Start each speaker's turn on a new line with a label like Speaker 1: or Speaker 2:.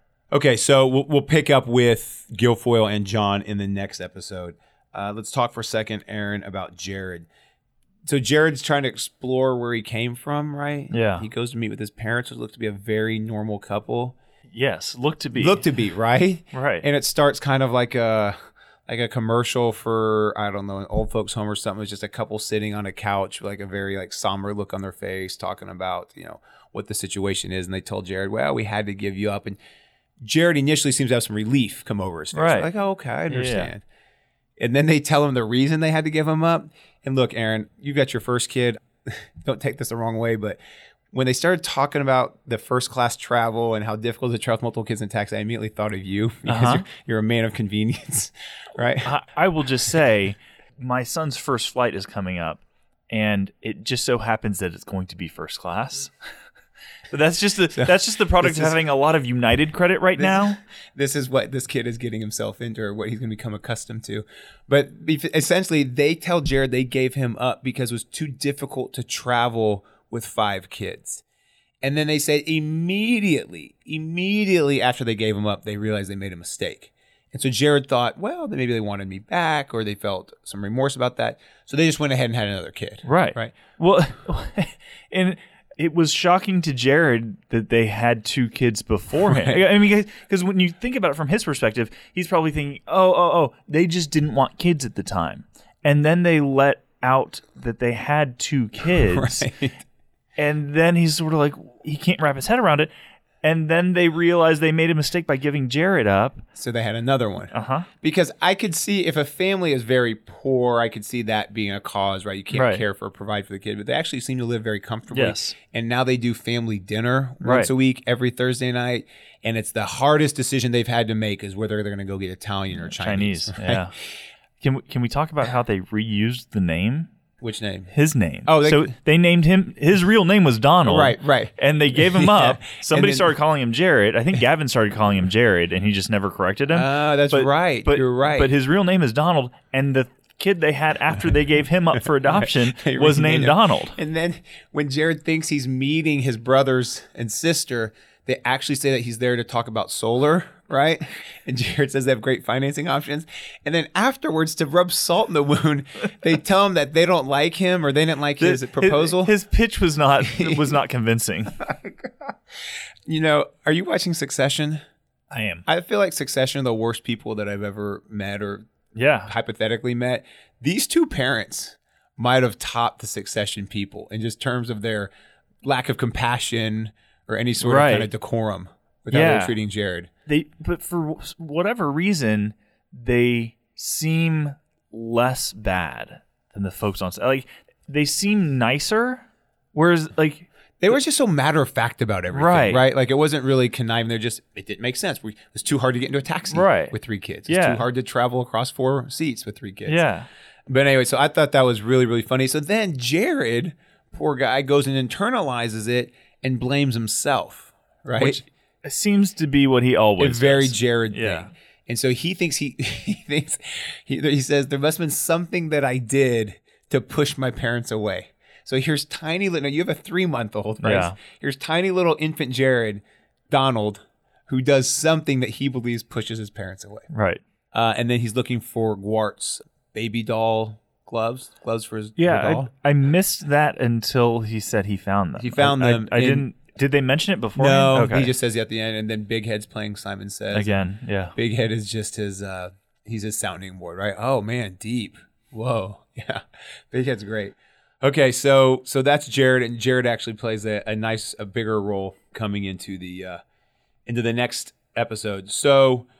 Speaker 1: Okay, so we'll, we'll pick up with Guilfoyle and John in the next episode. Uh, let's talk for a second, Aaron, about Jared. So Jared's trying to explore where he came from, right?
Speaker 2: Yeah.
Speaker 1: He goes to meet with his parents, which look to be a very normal couple.
Speaker 2: Yes. Look to be.
Speaker 1: Look to be, right?
Speaker 2: Right.
Speaker 1: And it starts kind of like a like a commercial for I don't know an old folks home or something. It's just a couple sitting on a couch, with like a very like somber look on their face, talking about you know what the situation is. And they told Jared, "Well, we had to give you up." And Jared initially seems to have some relief come over his face,
Speaker 2: Right.
Speaker 1: like, "Oh, okay, I understand." And then they tell him the reason they had to give him up. And look, Aaron, you've got your first kid. don't take this the wrong way, but when they started talking about the first class travel and how difficult it is to travel with multiple kids in taxi, I immediately thought of you because
Speaker 2: Uh-huh.
Speaker 1: you're, you're a man of convenience, right?
Speaker 2: I, I will just say, my son's first flight is coming up, and it just so happens that it's going to be first class. but that's just the that's just the product of
Speaker 1: is-
Speaker 2: having a lot of United credit right now.
Speaker 1: This is what this kid is getting himself into or what he's going to become accustomed to. But be- essentially, they tell Jared they gave him up because it was too difficult to travel with five kids. And then they said immediately, immediately after they gave him up, they realized they made a mistake. And so Jared thought, well, then maybe they wanted me back or they felt some remorse about that. So they just went ahead and had another kid.
Speaker 2: Right.
Speaker 1: Right.
Speaker 2: Well, and it was shocking to Jared that they had two kids before him. I mean, because when you think about it from his perspective, he's probably thinking, "Oh, oh, oh, they just didn't want kids at the time," and then they let out that they had two kids, and then he's sort of like he can't wrap his head around it. And then they realize they made a mistake by giving Jared up.
Speaker 1: So they had another one.
Speaker 2: Uh huh.
Speaker 1: because I could see if a family is very poor, I could see that being a cause, right? You can't
Speaker 2: Right.
Speaker 1: care for provide for the kid, but they actually seem to live very comfortably.
Speaker 2: Yes.
Speaker 1: And now they do family dinner once
Speaker 2: Right.
Speaker 1: a week every Thursday night, and it's the hardest decision they've had to make is whether they're going to go get Italian or Chinese.
Speaker 2: Chinese. Yeah. Can we, can we talk about how they reused the name?
Speaker 1: Which name?
Speaker 2: his name.
Speaker 1: Oh, they-
Speaker 2: so they named him. His real name was Donald.
Speaker 1: Right, right.
Speaker 2: And they gave him
Speaker 1: Yeah.
Speaker 2: up.
Speaker 1: And
Speaker 2: Somebody
Speaker 1: then-
Speaker 2: started calling him Jared. I think Gavin started calling him Jared, and he just never corrected him.
Speaker 1: Ah, that's right. You're right.
Speaker 2: But his real name is Donald, and the kid they had after they gave him up for adoption
Speaker 1: They
Speaker 2: was
Speaker 1: renamed
Speaker 2: named
Speaker 1: him.
Speaker 2: Donald.
Speaker 1: And then when Jared thinks he's meeting his brothers and sister, they actually say that he's there to talk about solar, right? And Jared says they have great financing options. And then afterwards, to rub salt in the wound, they tell him that they don't like him or they didn't like his proposal.
Speaker 2: His, pitch was not was not convincing.
Speaker 1: you know, are you watching Succession?
Speaker 2: I am.
Speaker 1: I feel like Succession are the worst people that I've ever met or
Speaker 2: Yeah.
Speaker 1: hypothetically met. These two parents might have topped the succession people in just terms of their lack of compassion or any sort
Speaker 2: Right.
Speaker 1: of kind of decorum with how
Speaker 2: Yeah.
Speaker 1: they're treating Jared.
Speaker 2: They but for whatever reason they seem less bad than the folks on like they seem nicer whereas like
Speaker 1: They were just so matter of fact about everything,
Speaker 2: Right.
Speaker 1: right? Like it wasn't really conniving. They're just it didn't make sense. We, it was too hard to get into a taxi
Speaker 2: Right.
Speaker 1: with three kids. It's
Speaker 2: Yeah.
Speaker 1: too hard to travel across four seats with three kids.
Speaker 2: yeah.
Speaker 1: But anyway, so I thought that was really, really funny. So then Jared, poor guy, goes and internalizes it and blames himself, right?
Speaker 2: Which it seems to be what he always
Speaker 1: a very
Speaker 2: does.
Speaker 1: Jared
Speaker 2: Yeah.
Speaker 1: thing. And so he thinks he, he thinks he, he says there must have been something that I did to push my parents away. So here's tiny little. Now you have a three month old, right?
Speaker 2: Yeah.
Speaker 1: Here's tiny little infant Jared Donald, who does something that he believes pushes his parents away.
Speaker 2: right.
Speaker 1: Uh, and then he's looking for Gwart's baby doll gloves, gloves for his for doll.
Speaker 2: Yeah, I, I missed that until he said he found them.
Speaker 1: He found
Speaker 2: I- I-
Speaker 1: them
Speaker 2: I,
Speaker 1: in-
Speaker 2: didn't. Did they mention it before?
Speaker 1: no,
Speaker 2: me? okay.
Speaker 1: he just says it at the end, and then Big Head's playing Simon Says.
Speaker 2: again. Yeah,
Speaker 1: Big Head is just his uh he's his sounding board, right? Oh man, deep. Whoa. Yeah. Big Head's great. Okay, so so that's Jared and Jared actually plays a, a nice a bigger role coming into the uh into the next episode. So